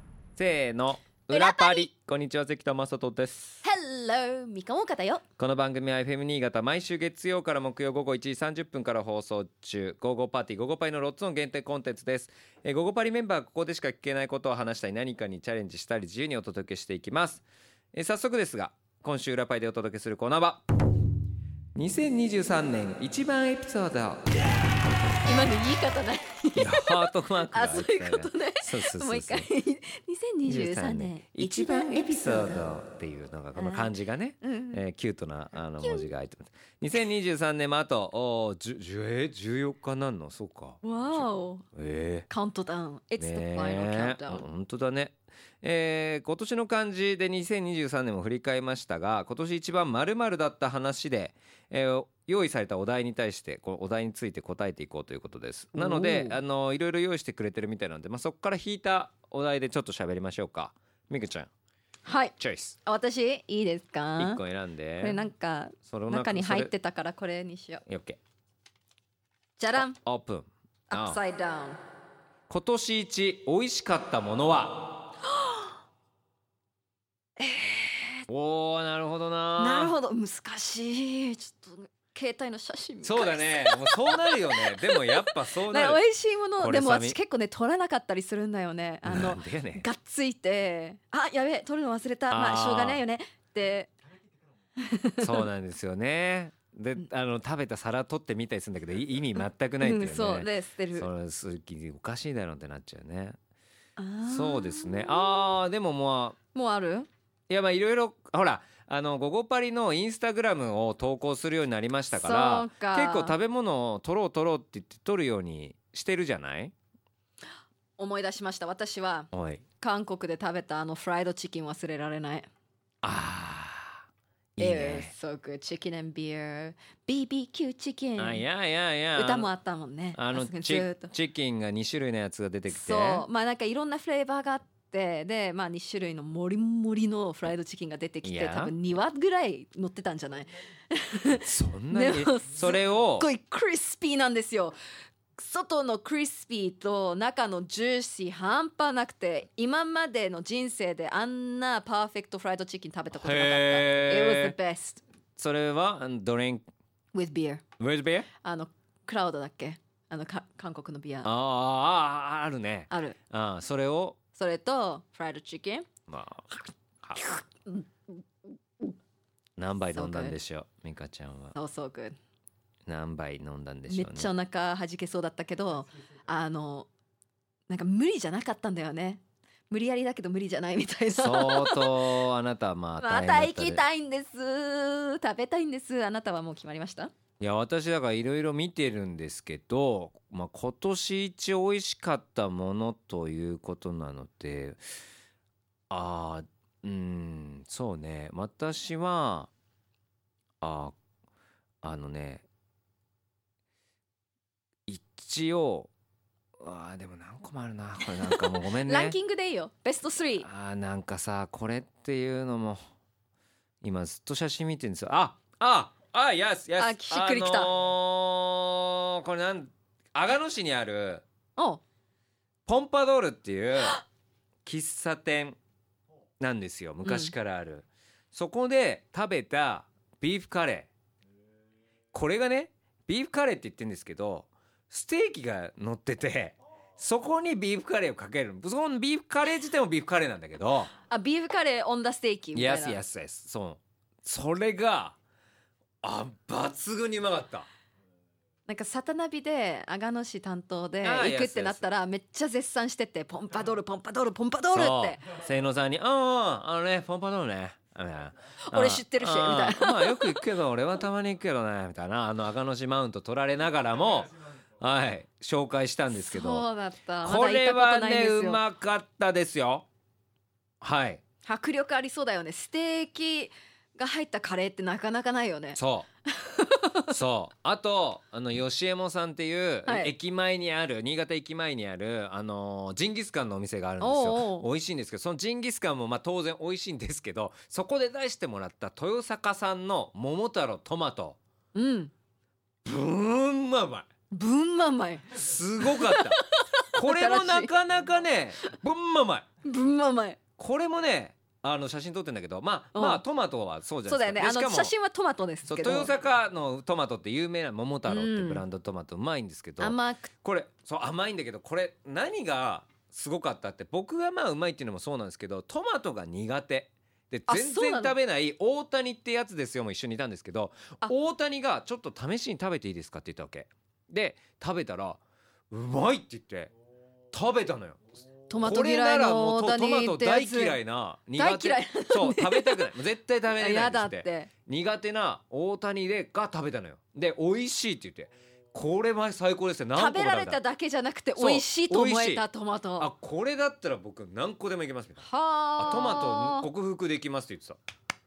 せーの裏裏パパリリこんにちは関田正人です Hello! みかもかだよ。この番組は FM 新潟毎週月曜から木曜午後1時30分から放送中午後パーティー午後パリのロッツオン限定コンテンツですえー午後パリメンバーがここでしか聞けないことを話したり何かにチャレンジしたり自由にお届けしていきますえー早速ですが今週裏パリでお届けするコーナーは2023年一番エピソード今の言い 方ない。いやハートマークがあ、そういうこと ね。そうそうそうそうもう一回。2023年一番エピソー。ドっていうのがこの漢字がね、うんえーキュートなあの文字が入ってます。2023年もあとおーじゅじゅえー14日なんのそうか。わお。えカウントダウン。え It's ね the え final countdown. 本当だね。えー今年の漢字で2023年も振り返りましたが今年一番〇〇だった話で、えー用意されたお題に対してこうお題について答えていこうということですなのでおーあのいろいろ用意してくれてるみたいなので、まあ、そこから引いたお題でちょっと喋りましょうかみくちゃんはい。チョイスあ私、いいです一かこ個選んでれなんか、その中に入ってたからこれにしよう。オッケじゃらん。ーオープンあ Upside down。今年一美味しかったものは おーなるほどななるどほど。難しい。ちょっと、携帯の写真見そうだ ねもうそうなるよねでもやっぱそう返 なす。るね美味しいもの、これでもさみ私結構ね、撮らなかったりするんだよね。あなのん、でやねんがっついて「あやべえ撮るの忘れたまああーしょうがないよね」ってそうなんですよねであの食べた皿取ってみたりするんだけどい意味全くないっていううね、んそうで捨てるそれすおかしいだろうってなっちゃうねあーそうですねあーでもまあもうあるいやまあいろいろほらあの「ゴゴパリ」のインスタグラムを投稿するようになりましたからそうか結構食べ物を取ろう取ろうって言って取るようにしてるじゃない思い出しました私はおい韓国で食べたあのフライドチキン忘れられないあーいいね It was so good chicken and beer BBQ チキンあいやいやいや歌もあったもんねあのそこにずチーっとチキンが2種類のやつが出てきてそうまあなんかいろんなフレーバーがあってでまあ2種類のもりもりのフライドチキンが出てきいてや多分2話ぐらい乗ってたんじゃないそんなにでもそれをすっごいクリスピーなんですよ外のクリスピーと中のジューシー半端なくて今までの人生であんなパーフェクトフライドチキン食べたことなかったへ It was ー the best それはあのドリンク with beer Where's beer? あのクラウドだっけあのか韓国のビアあーあーあるねあるあーそれをそれとフライドチキンまあ、何杯飲んだんでしょう、ミカちゃんは。そうそうグ何杯飲んだんでめしっょうね。ちゃお 腹はじけそうだったけどあのなんか無理じゃなかったんだよね無理やりだけど無理じゃないみたいな相当あなたはまあま大変だった行たできたいんです食べたいんですあなたはもう決まりましたいや私だからいろいろ見てるんですけど、まあ、今年一美味しかったものということなのであーうんそうね私はああのね一応あーでも何個もあるなこれなんかもうごめんねランキングでいいよベスト3あーなんかさこれっていうのも今ずっと写真見てるんですよああああやすやすあしっくりきたあのーこれなん阿賀野市にあるおうポンパドールって いう喫茶店なんですよ昔からある、そこで食べたビーフカレーこれがねビーフカレーって言ってるんですけどステーキが乗っててそこにビーフカレーをかけるそこのビーフカレー自体もビーフカレーなんだけどあビーフカレーオンダステーキみたいな Yes, yes, yes. そう。それが、あ、抜群にうまかった。なんかサタナビで阿賀野市担当であー行くっ yes, yes てなったらめっちゃ絶賛しててポンパドールポンパドールポンパドールってそう。せいのさんに、うんうん、あのね、ポンパドールね。みたいな俺知ってるしうんみたいまあよく行くけど、俺はたまに行くけどね、みたいな。あの、赤の市マウント取られながら も、はい、紹介したんですけそど。うだったこれはまだ行ったことないね、んですようまかったですよ。はい、迫力ありそうだよねステーキが入ったカレーってなかなかないよねそう そうあとあの吉右衛門さんっていう、はい駅前にある新潟駅前にあるあのージンギスカンのお店があるんですよおうおう美味しいんですけどそのジンギスカンもまあ当然美味しいんですけどそこで出してもらった豊坂さんの桃太郎トマトうんぶーんまうまいブンママイすごかった これもなかなかねぶんままいブンママイこれもねあの写真撮ってんだけどまあうんまあトマトはそうじゃそうなだいでよねすかであのしか写も真はトマトですそうけど豊坂のトマトって有名な桃太郎っうてんブランドトマトうまいんですけど、甘くこれそう甘いんだけどこれ何がすごかったって僕がまあうまいっていうのもそうなんですけどトマトが苦手であ全そう然なの食べない大谷ってやつですよも一緒にいたんですけどあ大谷が「ちょっと試しに食べていいですか?」って言ったわけで食べたら「うまい!」って言って食べたのよ。トマト嫌いこれなの大らもう谷トトマトってや大つ嫌いな苦大手嫌いそう食べたくないもう絶対食べれないでやすだっってて苦手な大谷でが食べたのよで美味しいって言ってこれは最高ですよ何個食もべられただけじゃなくて美味しいと思えたトマトあこれだったら僕何個でもいけますみたいなはああトマト克服できますって言ってた